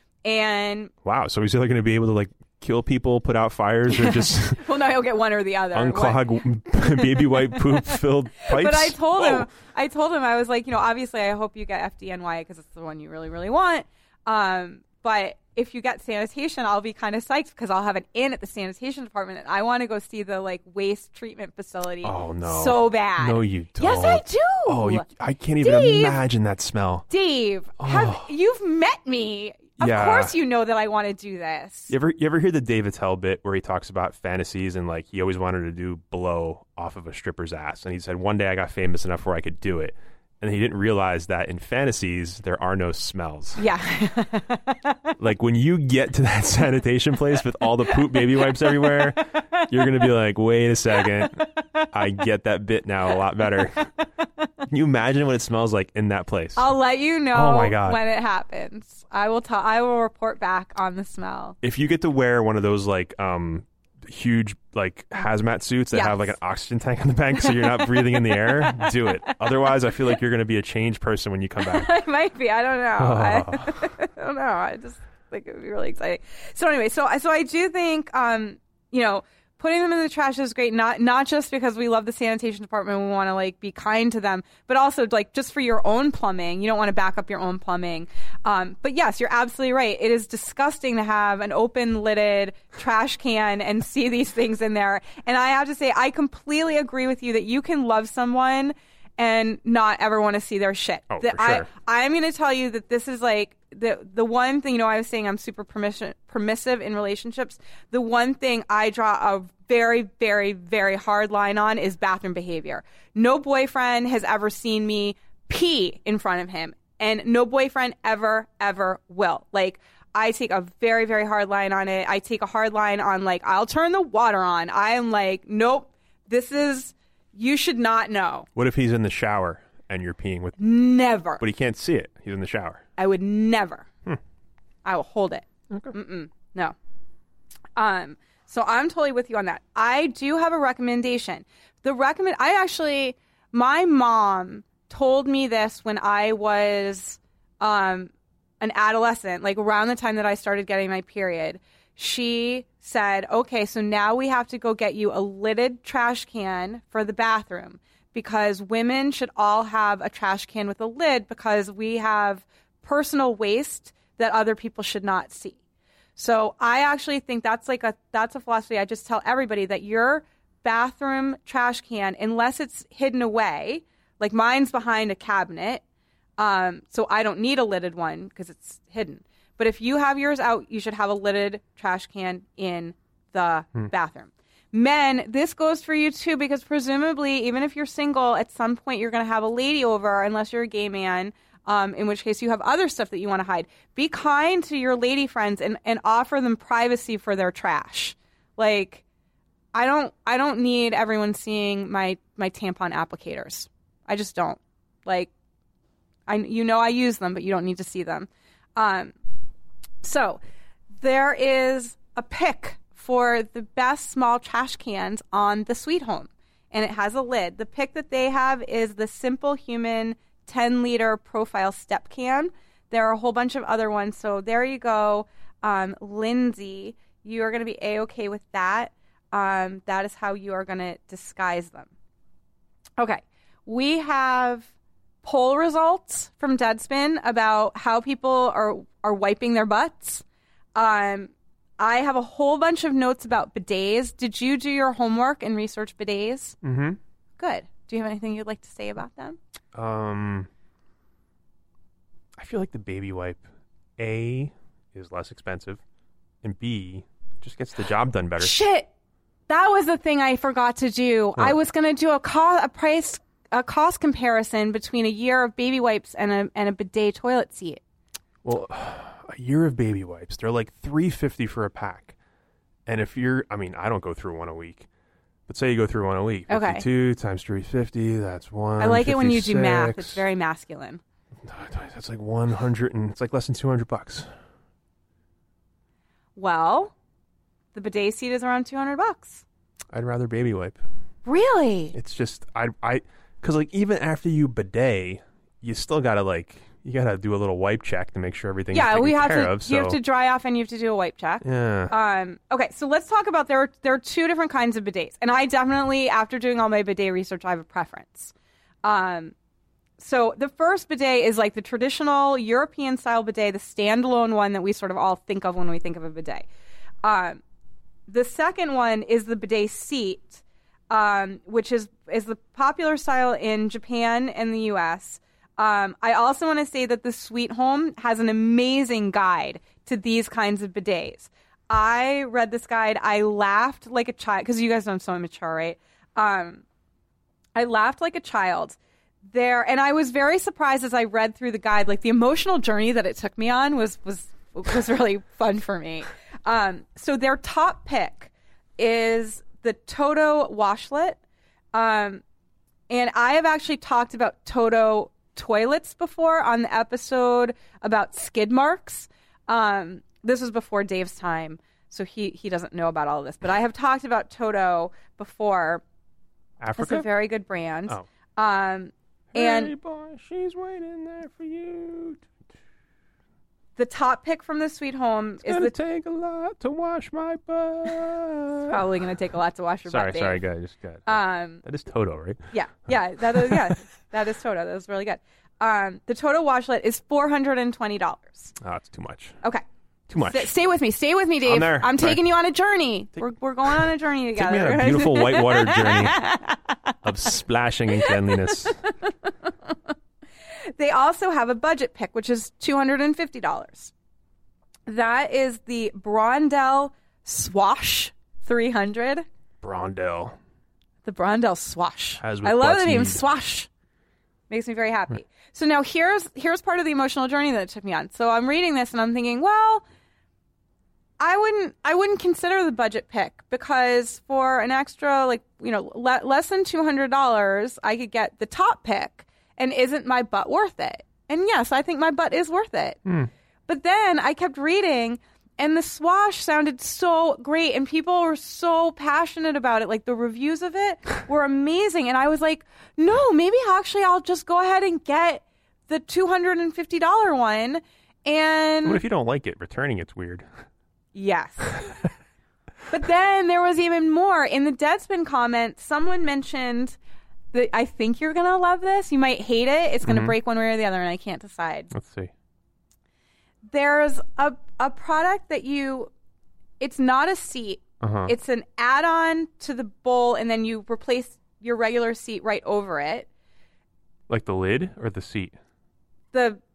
And Wow. So he's either going to be able to like kill people, put out fires, or just Well, no, he'll get one or the other. One- unclog baby white poop filled pipes. But I told Whoa. him, I told him, I was like, you know, obviously, I hope you get FDNY because it's the one you really, really want. Um, but if you get sanitation, I'll be kind of psyched because I'll have an in at the sanitation department, and I want to go see the like waste treatment facility. Oh no. so bad. No, you don't. Yes, I do. Oh, you, I can't even Dave. imagine that smell. Dave, have, you've met me. Of Oh. Yeah. course, you know that I want to do this. You ever you ever hear the David Tell bit where he talks about fantasies and like he always wanted to do blow off of a stripper's ass and he said one day I got famous enough where I could do it and he didn't realize that in fantasies there are no smells. Yeah. like when you get to that sanitation place with all the poop baby wipes everywhere, you're gonna be like, wait a second, I get that bit now a lot better. Can you imagine what it smells like in that place? I'll let you know Oh, my God. when it happens. I will tell I will report back on the smell. if you get to wear one of those like um huge like hazmat suits that Yes. have like an oxygen tank on the back so you're not breathing in the air do it otherwise i feel like you're going to be a changed person when you come back I might be. I don't know. Oh. I, I don't know. I just think it would be really exciting. So anyway, so I so I do think um, you know, putting them in the trash is great, not not just because we love the sanitation department, we want to like be kind to them, but also like just for your own plumbing. You don't want to back up your own plumbing. Um, but yes, you're absolutely right. It is disgusting to have an open lidded trash can and see these things in there. And I have to say, I completely agree with you that you can love someone and not ever want to see their shit. Oh, That for I- sure. I'm going to tell you that this is like the the one thing. You know, I was saying I'm super permission permissive in relationships. The one thing I draw a very, very, very hard line on is bathroom behavior. No boyfriend has ever seen me pee in front of him, and no boyfriend ever, ever will. Like. I take a very, very hard line on it. I take a hard line on, like, I'll turn the water on. I'm like, nope, this is, you should not know. what if he's in the shower and you're peeing with Never. but he can't see it he's in the shower I would never. I will hold it. Mm-mm. No. Um. So I'm totally with you on that. I do have a recommendation. The recommend. I actually, my mom told me this when I was um an adolescent, like around the time that I started getting my period. She said, "Okay, so now we have to go get you a lidded trash can for the bathroom." because women should all have a trash can with a lid because we have personal waste that other people should not see. So I actually think that's like a that's a philosophy I just tell everybody that your bathroom trash can unless it's hidden away, like mine's behind a cabinet, um, so I don't need a lidded one because it's hidden. But if you have yours out, you should have a lidded trash can in the bathroom. Men, this goes for you too because presumably, even if you're single, at some point you're going to have a lady over, unless you're a gay man. Um, in which case, you have other stuff that you want to hide. Be kind to your lady friends and, and offer them privacy for their trash. Like, I don't I don't need everyone seeing my my tampon applicators. I just don't like I you know I use them, but you don't need to see them. Um, so there is a pick for the best small trash cans on the Sweet Home, and it has a lid. The pick that they have is the Simple Human 10 liter profile step can. There are a whole bunch of other ones, so there you go, um, Lindsay. You are going to be a okay with that. Um, that is how you are going to disguise them. Okay. We have poll results from Deadspin about how people are are wiping their butts. Um, I have a whole bunch of notes about bidets. Did you do your homework and research bidets? mm-hmm Good. Do you have anything you'd like to say about them? Um, I feel like the baby wipe, A, is less expensive, and B, just gets the job done better. Shit, that was the thing I forgot to do. I was going to do a cost, a price, a cost comparison between a year of baby wipes and a and a bidet toilet seat. Well, a year of baby wipes, they're like three fifty for a pack, and if you're, I mean, I don't go through one a week, but say you go through one a week, Okay. two times three fifty, that's one. I like it when you do math. It's very masculine. That's like one hundred, and it's like less than two hundred bucks. Well, the bidet seat is around 200 bucks. I'd rather baby wipe. Really? It's just I I because like even after you bidet, you still gotta like you gotta do a little wipe check to make sure everything's Yeah, taken we have care to of. So you have to dry off and you have to do a wipe check. yeah, Um, okay, so let's talk about there. There are two different kinds of bidets, and I definitely, after doing all my bidet research, I have a preference. Um, So the first bidet is like the traditional European style bidet, the standalone one that we sort of all think of when we think of a bidet. Um, the second one is the bidet seat, um, which is is the popular style in Japan and the U.S. Um, I also want to say that the Sweet Home has an amazing guide to these kinds of bidets. I read this guide. I laughed like a child because you guys know I'm so immature, right? Um, I laughed like a child there, and I was very surprised as I read through the guide. Like the emotional journey that it took me on was was was really fun for me. Um, so their top pick is the Toto washlet, um, and I have actually talked about Toto toilets before on the episode about skid marks. Um, this was before Dave's time, so he he doesn't know about all this. But I have talked about Toto before. It's a Africa. very good brand. Oh. Um, hey and boy, she's waiting there for you. the top pick from the Sweet Home It's is gonna the take a lot to wash my butt. probably going to take a lot to wash your sorry, butt. Dave. sorry, guys, just got Um, that is Toto, right? yeah, yeah, that is yeah, that is Toto. That was really good. Um, the Toto washlet is four hundred and twenty dollars. Oh, it's too much. Okay, Too much. S- stay with me. Stay with me, Dave. there. I'm Sorry. taking you on a journey. we're we're going on a journey Take me together. on a beautiful whitewater journey of splashing and cleanliness. They also have a budget pick, which is $250. That is the Brondell Swash 300. Brondell. The Brondell Swash. As with I love butts the name need. Swash. Makes me very happy. So now here's here's part of the emotional journey that it took me on. So I'm reading this and I'm thinking, well, I wouldn't I wouldn't consider the budget pick because for an extra like you know le- less than two hundred dollars I could get the top pick and isn't my butt worth it? And yes, I think my butt is worth it. Hmm. But then I kept reading and the swash sounded so great and people were so passionate about it like the reviews of it were amazing and I was like, "No, maybe actually I'll just go ahead and get the $250 one." And What if you don't like it? Returning it's weird. Yes. but then there was even more. In the Deadspin comment, someone mentioned that I think you're going to love this. You might hate it. It's Mm-hmm. going to break one way or the other, and I can't decide. Let's see. There's a, a product that you, it's not a seat, Uh-huh. it's an add on to the bowl, and then you replace your regular seat right over it. Like the lid or the seat? The